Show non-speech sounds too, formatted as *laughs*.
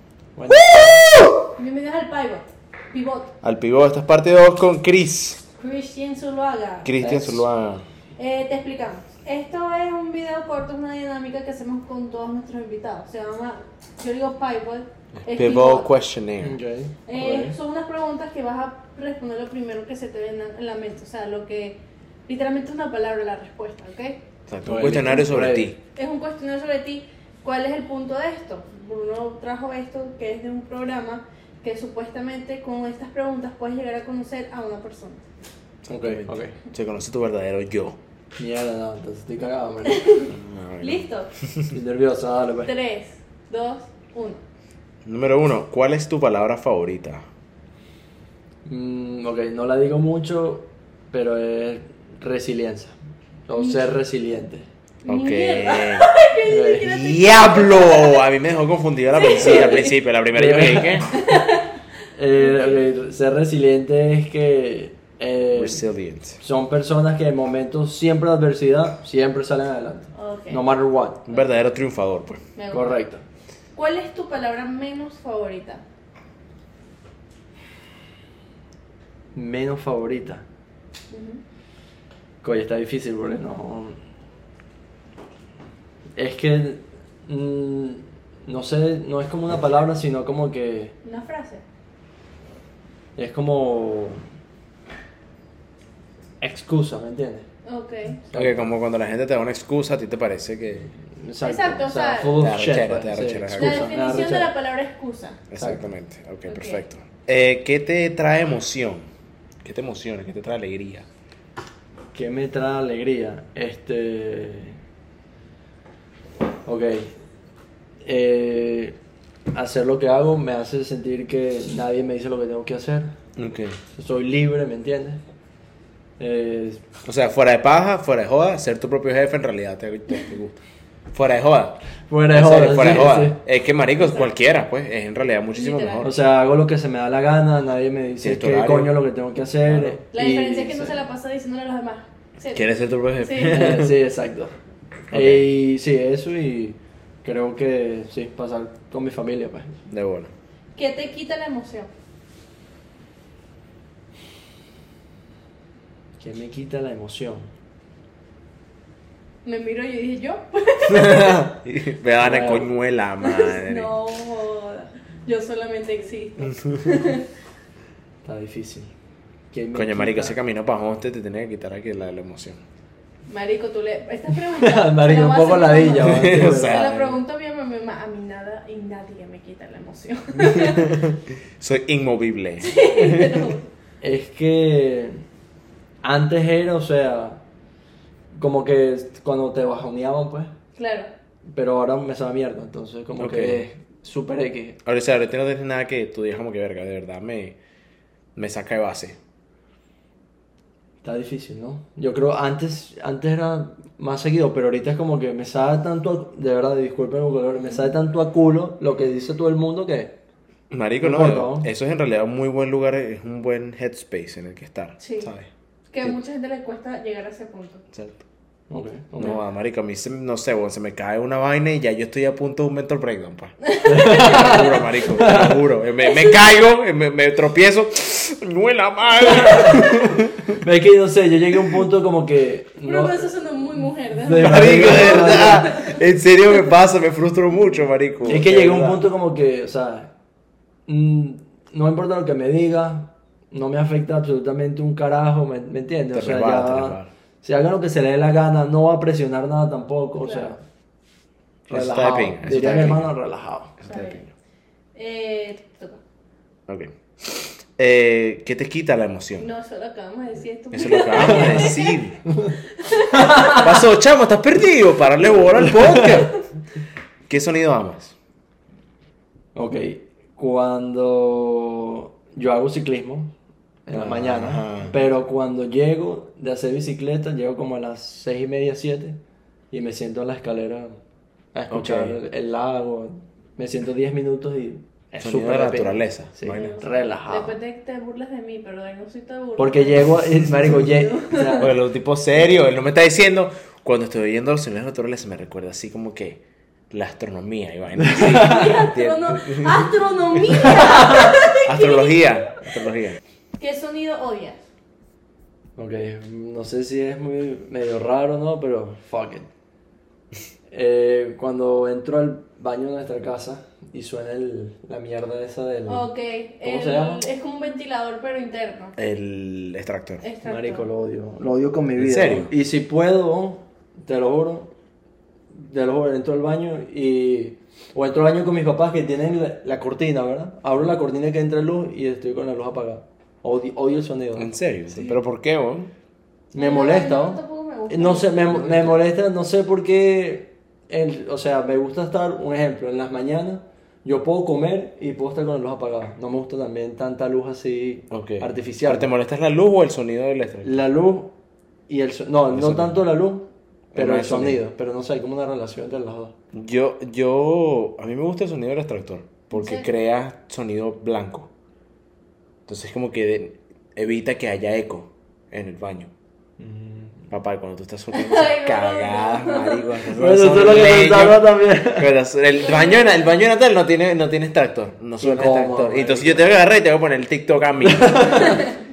bueno, Bienvenidos al Pivot. Pivot. al Pivot. Esta es parte 2 con Chris. Christian Zuluaga. Cristian Zuluaga. Eh, te explicamos. Esto es un video corto, es una dinámica que hacemos con todos nuestros invitados. Se llama, yo digo Pivot. es Pivot Questionnaire. Okay. Eh, son unas preguntas que vas a responder lo primero que se te venga en la mente. O sea, lo que literalmente es una palabra la respuesta, ¿ok? Exacto, un cuestionario sobre ti. Es un cuestionario sobre ti. ¿Cuál es el punto de esto? Bruno trajo esto que es de un programa que supuestamente con estas preguntas puedes llegar a conocer a una persona. Ok. Ok. Se conoce tu verdadero yo. Mierda, no, entonces estoy cagado, man. *laughs* ¿Listo? Estoy nervioso, dale, pues. 3, 2, 1. Número 1. ¿Cuál es tu palabra favorita? Mm, ok, no la digo mucho, pero es resiliencia. O Mm. ser resiliente. Ok. *laughs* Ok. ¡Diablo! A mí me dejó confundido la principio, al principio, la primera. Yo dije, ¿qué? Eh, ok, ser resiliente es que eh, Resilient. son personas que en momentos siempre de adversidad siempre salen adelante. Ok. No matter what. Un verdadero triunfador, pues. Me gusta. Correcto. ¿Cuál es tu palabra menos favorita? Menos favorita. Coño, está difícil porque no. Es que. mm, no sé, no es como una palabra, sino como que. Una frase. Es como. Excusa, ¿me entiendes? Ok. Ok, como cuando la gente te da una excusa, a ti te parece que. Exacto, o sea, full of te shit, arrechera, pues, te sí, arrechera, La excusa, me definición de arrechera. la palabra excusa. Exactamente, ok, Ok. perfecto. Eh, ¿Qué te trae emoción? ¿Qué te emociona? ¿Qué te trae alegría? ¿Qué me trae alegría? Este. Ok. Eh, hacer lo que hago me hace sentir que nadie me dice lo que tengo que hacer. Ok. Soy libre, ¿me entiendes? Eh, O sea, fuera de paja, fuera de joda, ser tu propio jefe en realidad te, te- te gusta. Fuera de joda. Fuera de O sea, joda, fuera de sí, joda. sí. Es que marico, cualquiera, pues, es en realidad muchísimo Literal. mejor. O sea, hago lo que se me da la gana, nadie me Tienes dice tu qué horario. coño es lo que tengo que hacer. Claro. La y- diferencia es que no sí. se la pasa diciéndole a los demás. Sí. ¿Quieres ser tu propio jefe? Sí. Eh, *laughs* sí, exacto. Ok. Y sí, eso y creo que sí, pasar con mi familia, pues. De bola. *laughs* ¿Qué te quita la emoción? Que me quita la emoción. Me miro y yo dije yo. Me van a Wow. coñuela, madre. No, joda. yo solamente existo. Está difícil. Que me Coño, marico, quita- ese camino para Honte te tenía que quitar aquí la, la emoción. Marico, tú le. *laughs* Esta pregunta. Marico, la un voy a poco hacer a mi ladilla, *laughs* mamá. ¿vale? O Se sea, eh. la pregunto a mi mamá. A mí nada y nadie me quita la *laughs* emoción. *laughs* Soy inmovible. Pero, Es que antes era, o sea, como que cuando te bajoneaban, pues. claro. Pero ahora me sabe mierda, entonces como Ok. que es super X. Ahora, o sea, ahorita no tienes nada que tú digas como que verga, de verdad me, me saca de base. Está difícil, ¿no? Yo creo antes antes era más seguido, pero ahorita es como que me sabe tanto, a- de verdad, disculpen el color, me sabe tanto a culo lo que dice todo el mundo que Marico, No no, importa. eso es en realidad un muy buen lugar, es un buen headspace en el que estar, Sí. ¿sabes? Que a Sí. mucha gente le cuesta llegar a ese punto. Exacto. Ok, ok. No, ah, marico, a mí se, no sé, weón, se me cae una vaina y ya yo estoy a punto de un mental breakdown, pa. Te lo juro, marico, te lo juro. Eh, Me, me caigo, eh, me, me tropiezo, *sniffs* ¡nuela madre! Es que no sé, yo llegué a un punto como que Pero no- eso suena muy mujer, ¿verdad? Sí. Marico, de verdad, en serio me pasa, me frustro mucho, marico. es que de llegué a un verdad. punto como que, o sea, mm, no importa lo que me diga, no me afecta absolutamente un carajo, ¿me, me entiendes? Te O sea, resbala, ya- te resbala. si hagan lo que se le dé la gana, no va a presionar nada tampoco, o Claro. sea, Eso está de relajado. pinga, eso Diría está mi de hermano, relajado. Está Está bien. bien. Eh, te toca. Ok. Eh, ¿Qué te quita la emoción? No, eso lo acabamos de decir. Eso estúpido. es lo que *laughs* acabamos de decir. Pasó, chamo, estás perdido. Pararle bola al podcast. ¿Qué sonido amas? Ok, cuando yo hago ciclismo en la Ah, Ajá. mañana, pero cuando llego de hacer bicicleta, llego como a las seis y media, siete, y me siento en la escalera a escuchar Ok. el, el lago, me siento 10 minutos y es Sonido súper de épico. naturaleza, Sí, vaina. relajado. Después de que te burlas de mí, pero de no soy te burla. *laughs* Porque llego, eh, marico, lle- o sea, Bueno, el tipo serio, él no me está diciendo, cuando estoy viendo los sonidos naturales se me recuerda así como que la astronomía y vainas así. *laughs* Astrono- ¡Astronomía! astrología, astrología. ¿Qué sonido odias? Ok, no sé si es muy medio raro no, pero fuck it. Eh, cuando entro al baño de nuestra casa y suena el, la mierda esa del... Ok. el- se llama? Es como un ventilador, pero interno. El extractor. Extractor. Marico, lo odio. Lo odio con mi ¿En vida. serio? Y si puedo, te lo juro, te lo juro, entro al baño y... O entro al baño con mis papás que tienen la, la cortina, ¿verdad? Abro la cortina que entra luz y estoy con la luz apagada. Odio, odio el sonido. ¿En serio? ¿Pero por qué, vos? Me No, molesta, no, ¿no? tampoco me gusta. No sé, me, me molesta, no sé por qué. el- o sea, me gusta estar, un ejemplo, en las mañanas yo puedo comer y puedo estar con la luz apagada. No me gusta también tanta luz así Okay. artificial. ¿Pero ¿Te molesta la luz o el sonido del extractor? La luz y el so- No, no sonido. tanto la luz, pero más el el sonido. sonido. Pero no sé, hay como una relación entre las dos. Yo, yo, a mí me gusta el sonido del extractor porque Sí. crea sonido blanco. Entonces como que de- evita que haya eco en el baño. Mm. Papá, cuando tú estás *laughs* soltando esas Ay, bueno, cagadas, *laughs* marico, esas Bueno, son eso es lo que leyes. pensaba también. Pero las- el baño, el baño natal no tiene, no tiene extractor, no suena Incómodo, extractor. Y entonces yo marico. te voy a agarrar y te voy a poner el TikTok a *laughs* mí.